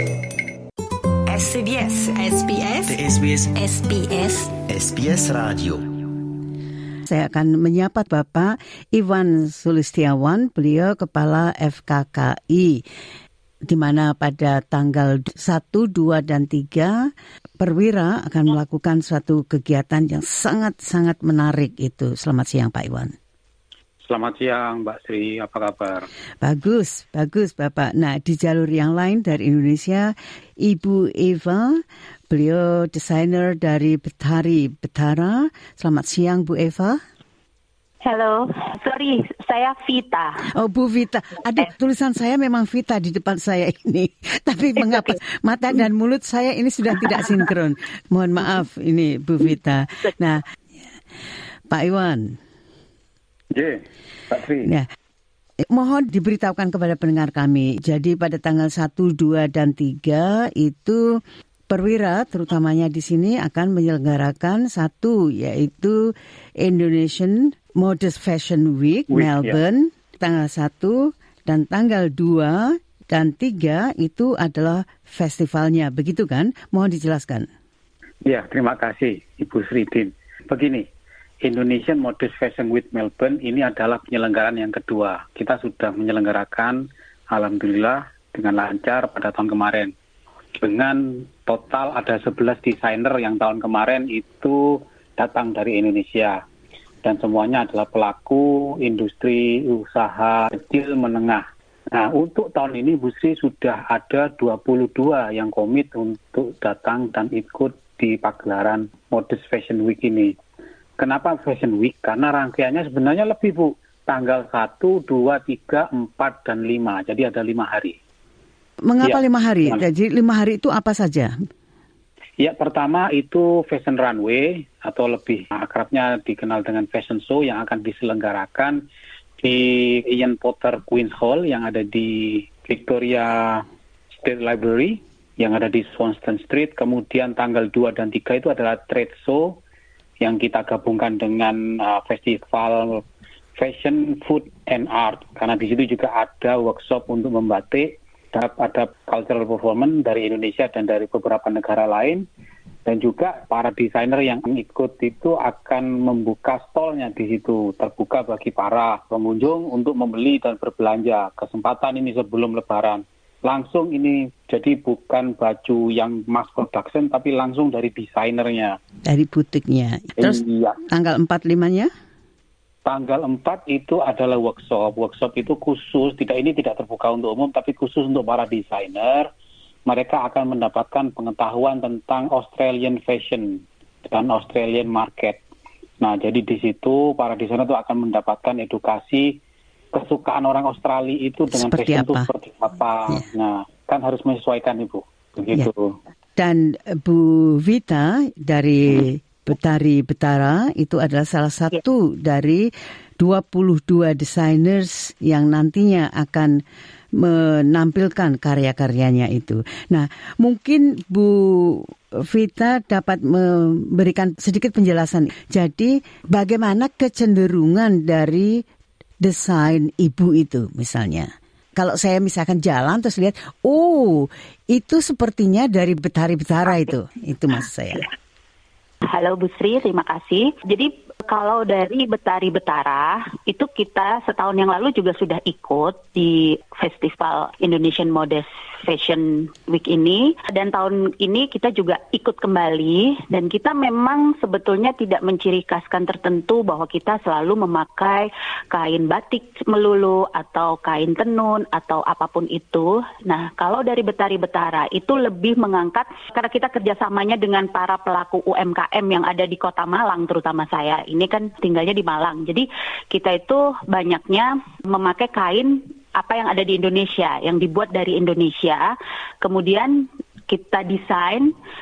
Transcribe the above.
SBS SBS SBS SBS SBS Radio Saya akan menyapa Bapak Iwan Sulistiawan, beliau Kepala FKKI di mana pada tanggal 1, 2, dan 3 perwira akan melakukan suatu kegiatan yang sangat-sangat menarik itu. Selamat siang Pak Iwan. Selamat siang Mbak Sri, apa kabar? Bagus, bagus Bapak. Nah di jalur yang lain dari Indonesia, Ibu Eva, beliau desainer dari Betari Betara. Selamat siang Bu Eva. Halo, sorry, saya Vita. Oh Bu Vita, aduh tulisan saya memang Vita di depan saya ini. Tapi mengapa mata dan mulut saya ini sudah tidak sinkron. Mohon maaf ini Bu Vita. Nah, Pak Iwan. J, Pak Sri. Ya. Mohon diberitahukan kepada pendengar kami. Jadi pada tanggal 1, 2, dan 3 itu perwira terutamanya di sini akan menyelenggarakan satu yaitu Indonesian Modest Fashion Week, Week, Melbourne tanggal 1 dan tanggal 2 dan 3 itu adalah festivalnya. Begitu kan? Mohon dijelaskan. Ya, terima kasih Ibu Sridin. Begini, Indonesian Modest Fashion Week Melbourne ini adalah penyelenggaraan yang kedua. Kita sudah menyelenggarakan, Alhamdulillah, dengan lancar pada tahun kemarin. Dengan total ada 11 desainer yang tahun kemarin itu datang dari Indonesia. Dan semuanya adalah pelaku industri usaha kecil menengah. Nah, untuk tahun ini Bu Sri sudah ada 22 yang komit untuk datang dan ikut di pagelaran Modest Fashion Week ini. Kenapa Fashion Week? Karena rangkaiannya sebenarnya lebih, Bu. Tanggal 1, 2, 3, 4, dan 5. Jadi ada lima hari. Mengapa Ya, lima hari? gimana? Jadi lima hari itu apa saja? Ya, pertama itu Fashion Runway atau lebih akrabnya dikenal dengan Fashion Show yang akan diselenggarakan di Ian Potter Queen's Hall yang ada di Victoria State Library yang ada di Swanston Street. Kemudian tanggal 2 dan 3 itu adalah trade show yang kita gabungkan dengan uh, festival fashion, food, and art. Karena di situ juga ada workshop untuk membatik, ada, ada cultural performance dari Indonesia dan dari beberapa negara lain. Dan juga para desainer yang ikut itu akan membuka stolnya di situ, terbuka bagi para pengunjung untuk membeli dan berbelanja. Kesempatan ini sebelum lebaran. Langsung ini jadi bukan baju yang mass production, tapi langsung dari desainernya. Dari butiknya. Terus Iya. tanggal 4 limanya? Tanggal 4 itu adalah workshop. Workshop itu khusus, tidak ini tidak terbuka untuk umum, tapi khusus untuk para desainer. Mereka akan mendapatkan pengetahuan tentang Australian fashion dan Australian market. Nah, jadi di situ para desainer itu akan mendapatkan edukasi kesukaan orang Australia itu dengan Seperti fashion itu seperti apa. Ya. Nah, kan harus menyesuaikan Ibu. Begitu. Dan eh, Bu Vita dari Betari Betara itu adalah salah satu dari 22 designers yang nantinya akan menampilkan karya-karyanya itu. Nah, mungkin Bu Vita dapat memberikan sedikit penjelasan. Jadi, bagaimana kecenderungan dari desain ibu itu misalnya? Kalau saya misalkan jalan terus lihat, oh itu sepertinya dari Betari Betara itu, itu maksud saya. Halo Bu Sri, terima kasih. Jadi kalau dari Betari Betara, itu kita setahun yang lalu juga sudah ikut di Festival Indonesian Modest Fashion Week ini. Dan tahun ini kita juga ikut kembali. Dan kita memang sebetulnya tidak menciri khaskan tertentu bahwa kita selalu memakai kain batik melulu atau kain tenun atau apa pun itu. Nah, kalau dari Betari Betara itu lebih mengangkat karena kita kerjasamanya dengan para pelaku UMKM yang ada di Kota Malang, terutama saya. Ini kan tinggalnya di Malang. Jadi kita itu banyaknya memakai kain apa yang ada di Indonesia, yang dibuat dari Indonesia. Kemudian kita desain